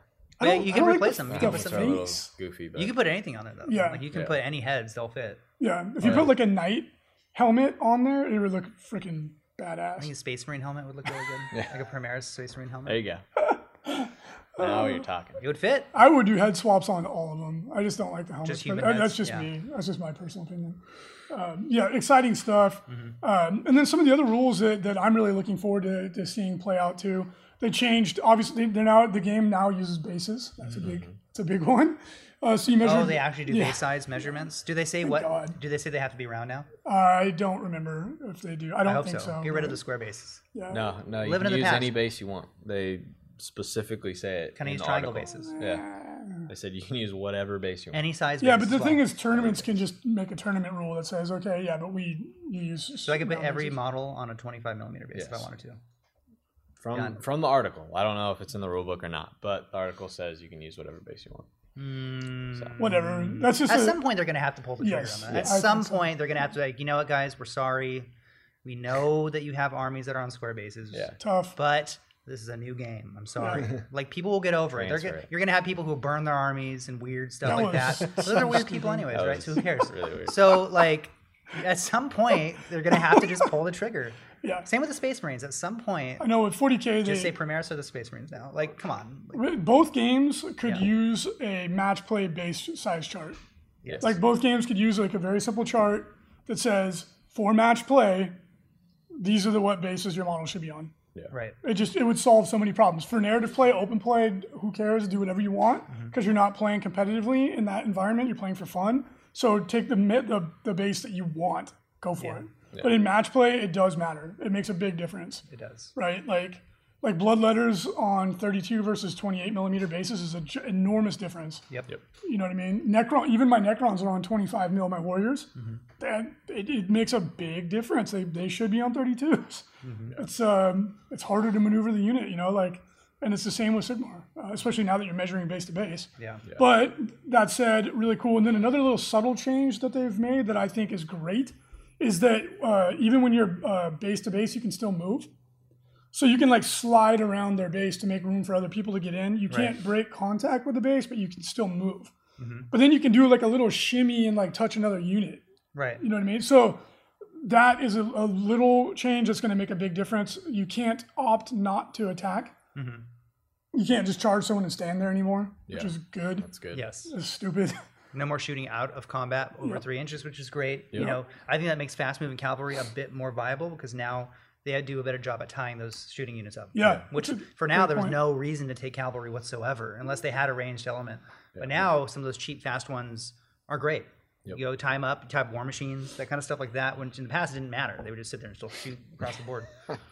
I Yeah, don't- you I can don't like replace the them. You f- can the put Helmets are a little face. goofy, but You can put anything on it though. Yeah. like you can Yeah. put any heads, they'll fit. Yeah, if you Oh, put yeah. like a knight helmet on there, it would look freaking I think a badass. space marine helmet would look really good, Yeah. like a Primaris space marine helmet. there you go. now you're talking. It would fit. I would do head swaps on all of them. I just don't like the helmets. Just human but, uh, heads, that's just yeah. me. That's just my personal opinion. Um, yeah, exciting stuff. Mm-hmm. Um, and then some of the other rules that, that I'm really looking forward to, to seeing play out too. They changed. Obviously, they're now the game now uses bases. That's a big. It's a big one. Uh, so you measure. Mm-hmm. Oh, they actually do Yeah. base size measurements. Do they say what? God. Do they say they have to be round now? I don't remember if they do. I don't I hope so. think so. Get rid of but- the square bases. Yeah. No, no, you Living can in the use past. any base you want. They specifically say it. Can I in use the triangle article. bases? Yeah. They said you can use whatever base you want. Any size. Yeah, base but as the well. thing is, tournaments can just make a tournament rule that says, okay, yeah, but we you use. so I could put every model on a 25 millimeter base if I Yes. wanted to. From Done. from the article. I don't know if it's in the rule book or not, but the article says you can use whatever base you want. Hmm. Whatever. That's just. At a- some point, they're going to have to pull the trigger Yes, on that. yeah, At I some think so. point, they're going to have to like, you know what, guys, we're sorry. We know that you have armies that are on square bases. Yeah. tough. But this is a new game. I'm sorry. Like people will get over it. They're Transfer gonna- it. You're going to have people who burn their armies and weird stuff That like that. was Those are weird people, anyways, That right? was So who cares? really weird. So like, at some point, they're going to have to just pull the trigger. Yeah. Same with the Space Marines. At some point, I know with 40k, just say they, Primaris or the Space Marines now. Like, come on. Like, both games could Yeah. use a match play based size chart. yes. Like both games could use like a very simple chart that says for match play, these are the what bases your model should be on. right. It just it would solve so many problems for narrative play, open play. Who cares? Do whatever you want because you're not playing competitively in that environment. You're playing for fun. So take the mi- the, the base that you want. Go for it. But in match play, it does matter. It makes a big difference, It does. right? Like like blood letters on 32 versus 28 millimeter bases is an enormous difference. Yep. You know what I mean? Necron. Even my Necrons are on 25 mil. My warriors. That it, it makes a big difference. They they should be on 32s it's um, it's harder to maneuver the unit, you know, like, and it's the same with Sigmar, uh, especially now that you're measuring base to base. Yeah. But that said, really cool. And then another little subtle change that they've made that I think is great is that uh, even when you're uh, base to base, you can still move. So you can like slide around their base to make room for other people to get in. You can't break contact with the base, but you can still move. But then you can do like a little shimmy and like touch another unit. Right. You know what I mean? So that is a, a little change that's going to make a big difference. You can't opt not to attack. You can't just charge someone and stand there anymore, which Yeah. is good. That's good. Yes. It's stupid. No more shooting out of combat over three inches, which is great. You Yeah. know, I think that makes fast moving cavalry a bit more viable because now they do a better job at tying those shooting units up. Yeah, Which that's a for now good there was point. no reason to take cavalry whatsoever unless they had a ranged element. But now some of those cheap fast ones are great. You know, time up, type war machines, that kind of stuff like that. Which in the past it didn't matter. They would just sit there and still shoot across the board.